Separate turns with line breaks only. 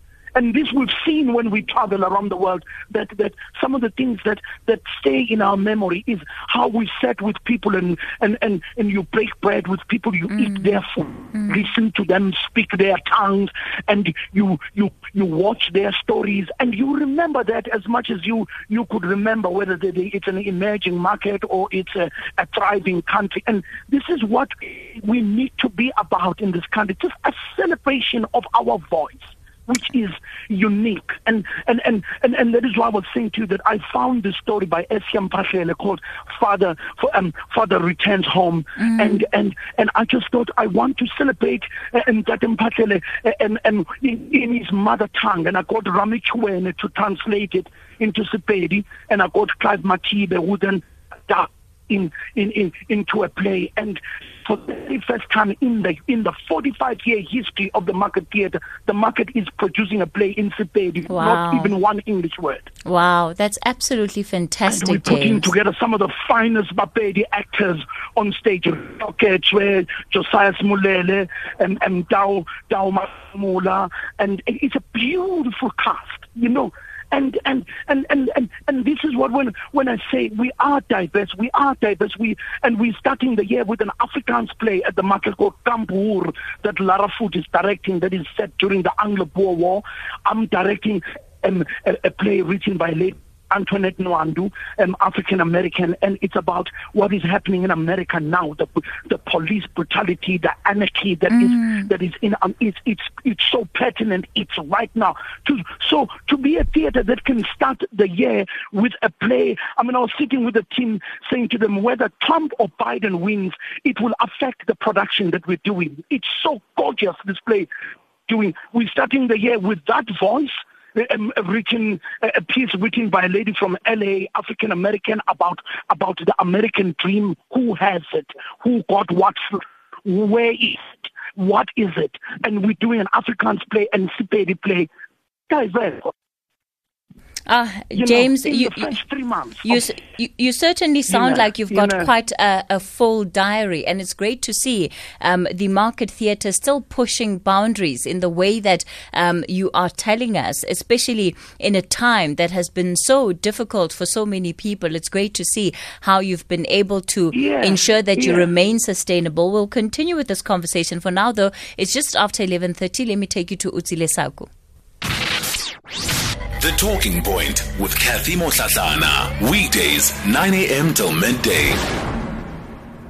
And this we've seen when we travel around the world that, that some of the things that, that stay in our memory is how we sat with people and, and, and, and you break bread with people, you mm. eat their food, mm. listen to them speak their tongues, and you, you, you watch their stories, and you remember that as much as you, you could remember whether they, they, it's an emerging market or it's a, a thriving country. And this is what we need to be about in this country, just a celebration of our voice which is unique. And, and, and, and, and that is why I was saying to you that I found this story by Es'kia Mphahlele called Father, um, Father Returns Home. Mm. And, and, and I just thought I want to celebrate uh, and Tatem Mphahlele uh, and, and in, in, his mother tongue. And I got Rami Chwene to translate it into Sepedi. And I got Clive Matibe who then in, in, in, into a play. And for the very first time in the in the 45 year history of the market theatre, the market is producing a play in Sepedi, wow. not even one English word.
Wow, that's absolutely fantastic.
And we're putting together some of the finest Bapedi actors on stage. Rockets, where Josiah Smulele and, and Dao, Dao Mamula, and it's a beautiful cast, you know and and and and and, and this is what when when I say we are diverse, we are diverse. We and we're starting the year with an Afrikaans play at the market called that Lara Foot is directing. That is set during the Anglo-Boer War. I'm directing um, a, a play written by late Antoinette Nwandu, um, African American, and it's about what is happening in America now, the the police brutality, the anarchy that mm. is that is in um, it's it's it's so pertinent. It's right now. To, so to be a theater that can start the year with a play. I mean, I was sitting with the team saying to them whether Trump or Biden wins, it will affect the production that we're doing. It's so gorgeous this play doing. We're starting the year with that voice um, written a piece written by a lady from LA, African American, about about the American dream. Who has it? Who got what? Where is it? What is it? And we're doing an Afrikaans play and Sepedi play. Guys,
uh, James, you, you, you, you, certainly sound like you've got quite a, a, full diary, and it's great to see um, the market theatre still pushing boundaries in the way that um, you are telling us, especially in a time that has been so difficult for so many people. It's great to see how you've been able to yeah, ensure that yeah. you remain sustainable. We'll continue with this conversation. For now, though, it's just after 11.30. Let me take you to Utsile Saku.
The Talking Point with Kathy Motlatlana. Weekdays, 9 a.m. till midday.